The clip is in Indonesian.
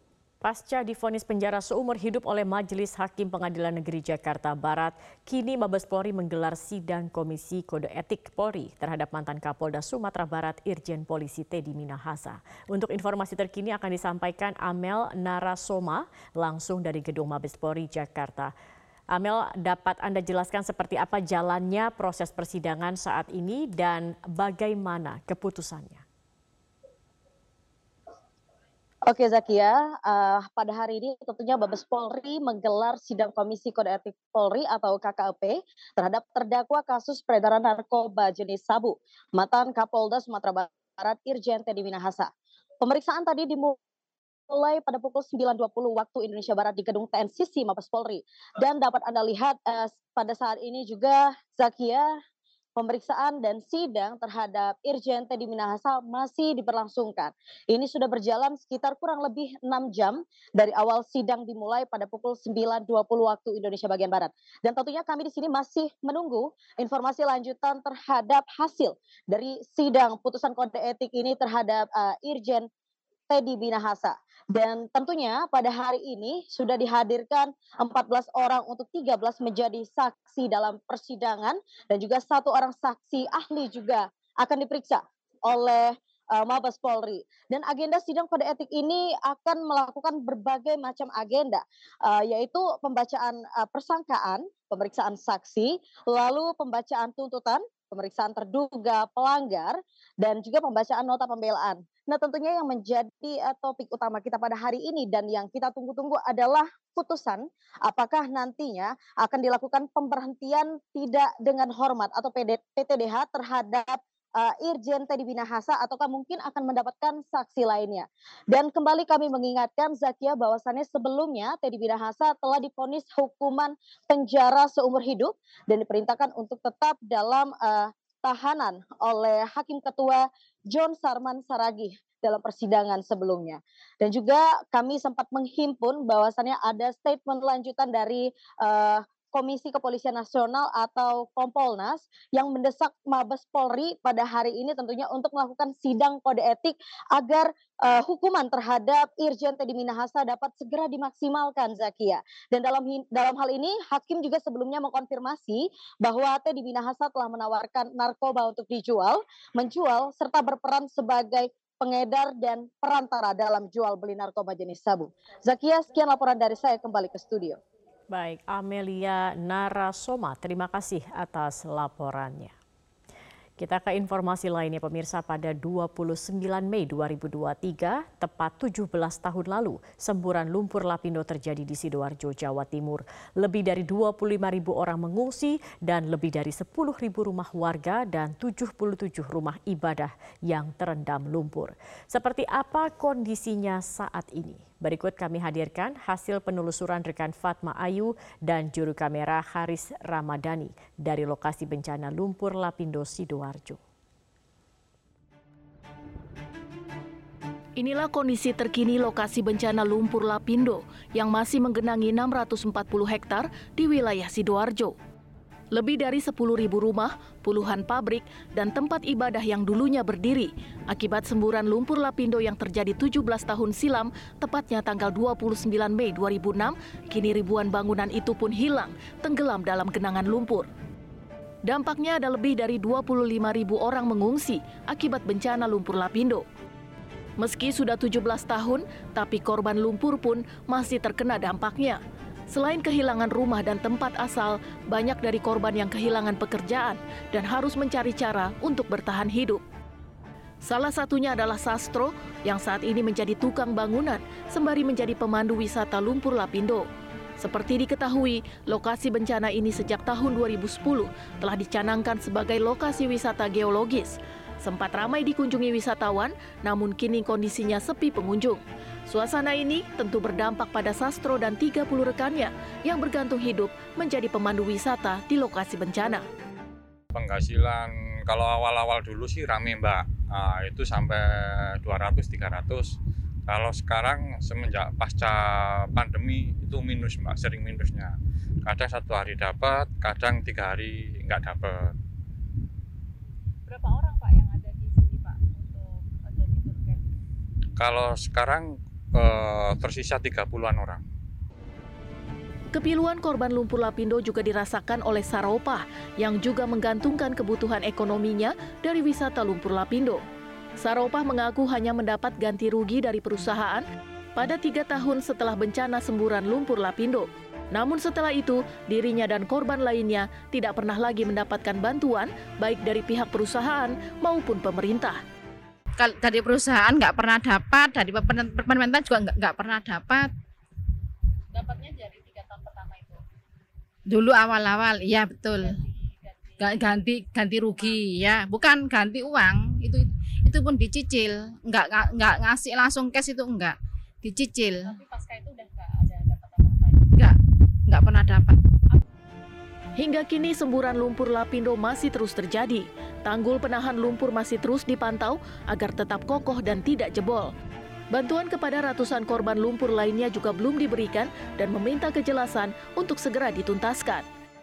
Pasca difonis penjara seumur hidup oleh Majelis Hakim Pengadilan Negeri Jakarta Barat, kini Mabes Polri menggelar sidang Komisi Kode Etik Polri terhadap mantan Kapolda Sumatera Barat Irjen Polisi Teddy Minahasa. Untuk informasi terkini akan disampaikan Amel Narasoma langsung dari Gedung Mabes Polri Jakarta. Amel, dapat Anda jelaskan seperti apa jalannya proses persidangan saat ini dan bagaimana keputusannya? Oke Zakia, uh, pada hari ini tentunya Mabes Polri menggelar sidang Komisi Kode Etik Polri atau KKP terhadap terdakwa kasus peredaran narkoba jenis sabu, mantan Kapolda Sumatera Barat Irjen Teddy Minahasa. Pemeriksaan tadi dimulai pada pukul 9.20 waktu Indonesia Barat di gedung TNCC Mabes Polri. Dan dapat Anda lihat uh, pada saat ini juga Zakia pemeriksaan dan sidang terhadap Irjen Teddy Minahasa masih diberlangsungkan. Ini sudah berjalan sekitar kurang lebih 6 jam dari awal sidang dimulai pada pukul 9.20 waktu Indonesia bagian Barat. Dan tentunya kami di sini masih menunggu informasi lanjutan terhadap hasil dari sidang putusan kode etik ini terhadap uh, Irjen Teddy Minahasa. Dan tentunya pada hari ini sudah dihadirkan 14 orang untuk 13 menjadi saksi dalam persidangan dan juga satu orang saksi ahli juga akan diperiksa oleh uh, Mabes Polri. Dan agenda sidang kode etik ini akan melakukan berbagai macam agenda, uh, yaitu pembacaan uh, persangkaan, pemeriksaan saksi, lalu pembacaan tuntutan, pemeriksaan terduga pelanggar, dan juga pembacaan nota pembelaan. Nah tentunya yang menjadi uh, topik utama kita pada hari ini dan yang kita tunggu-tunggu adalah putusan apakah nantinya akan dilakukan pemberhentian tidak dengan hormat atau PTDH terhadap uh, Irjen Teddy Minahasa ataukah mungkin akan mendapatkan saksi lainnya. Dan kembali kami mengingatkan Zakia bahwasannya sebelumnya Teddy Minahasa telah diponis hukuman penjara seumur hidup dan diperintahkan untuk tetap dalam uh, tahanan oleh Hakim Ketua John Sarman Saragi dalam persidangan sebelumnya. Dan juga kami sempat menghimpun bahwasannya ada statement lanjutan dari uh, Komisi Kepolisian Nasional atau Kompolnas yang mendesak Mabes Polri pada hari ini tentunya untuk melakukan sidang kode etik agar uh, hukuman terhadap Irjen Teddy Minahasa dapat segera dimaksimalkan Zakia. Dan dalam dalam hal ini hakim juga sebelumnya mengkonfirmasi bahwa Teddy Minahasa telah menawarkan narkoba untuk dijual, menjual serta berperan sebagai pengedar dan perantara dalam jual beli narkoba jenis sabu. Zakia, sekian laporan dari saya kembali ke studio. Baik, Amelia Narasoma, terima kasih atas laporannya. Kita ke informasi lainnya pemirsa pada 29 Mei 2023, tepat 17 tahun lalu, semburan lumpur lapindo terjadi di Sidoarjo, Jawa Timur. Lebih dari 25 ribu orang mengungsi dan lebih dari 10 ribu rumah warga dan 77 rumah ibadah yang terendam lumpur. Seperti apa kondisinya saat ini? Berikut kami hadirkan hasil penelusuran rekan Fatma Ayu dan juru kamera Haris Ramadhani dari lokasi bencana lumpur Lapindo Sidoarjo. Inilah kondisi terkini lokasi bencana lumpur Lapindo yang masih menggenangi 640 hektar di wilayah Sidoarjo. Lebih dari 10.000 rumah, puluhan pabrik, dan tempat ibadah yang dulunya berdiri akibat semburan lumpur lapindo yang terjadi 17 tahun silam, tepatnya tanggal 29 Mei 2006, kini ribuan bangunan itu pun hilang, tenggelam dalam genangan lumpur. Dampaknya ada lebih dari 25.000 orang mengungsi akibat bencana lumpur lapindo. Meski sudah 17 tahun, tapi korban lumpur pun masih terkena dampaknya. Selain kehilangan rumah dan tempat asal, banyak dari korban yang kehilangan pekerjaan dan harus mencari cara untuk bertahan hidup. Salah satunya adalah Sastro yang saat ini menjadi tukang bangunan sembari menjadi pemandu wisata lumpur Lapindo. Seperti diketahui, lokasi bencana ini sejak tahun 2010 telah dicanangkan sebagai lokasi wisata geologis. Sempat ramai dikunjungi wisatawan, namun kini kondisinya sepi pengunjung. Suasana ini tentu berdampak pada Sastro dan 30 rekannya yang bergantung hidup menjadi pemandu wisata di lokasi bencana. Penghasilan kalau awal-awal dulu sih rame mbak, nah, itu sampai 200-300. Kalau sekarang semenjak pasca pandemi itu minus mbak, sering minusnya. Kadang satu hari dapat, kadang tiga hari nggak dapat. Berapa orang pak yang ada di sini pak untuk jadi tour Kalau sekarang eh, tersisa 30-an orang. Kepiluan korban lumpur lapindo juga dirasakan oleh Saropah yang juga menggantungkan kebutuhan ekonominya dari wisata lumpur lapindo. Saropah mengaku hanya mendapat ganti rugi dari perusahaan pada tiga tahun setelah bencana semburan lumpur lapindo. Namun setelah itu, dirinya dan korban lainnya tidak pernah lagi mendapatkan bantuan baik dari pihak perusahaan maupun pemerintah. Kalau dari perusahaan nggak pernah dapat, dari pemer- pemerintah juga nggak pernah dapat. Dapatnya dari tiga tahun pertama itu. Dulu awal-awal, iya betul. Ga- Ganti ganti rugi, ya bukan ganti uang. Itu itu pun dicicil, nggak nggak nggak ngasih langsung cash itu enggak, dicicil, Tapi pasca itu udah nggak ada dapat apa-apa. ya? nggak nggak pernah dapat. Hingga kini semburan lumpur lapindo masih terus terjadi. Tanggul penahan lumpur masih terus dipantau agar tetap kokoh dan tidak jebol. Bantuan kepada ratusan korban lumpur lainnya juga belum diberikan dan meminta kejelasan untuk segera dituntaskan.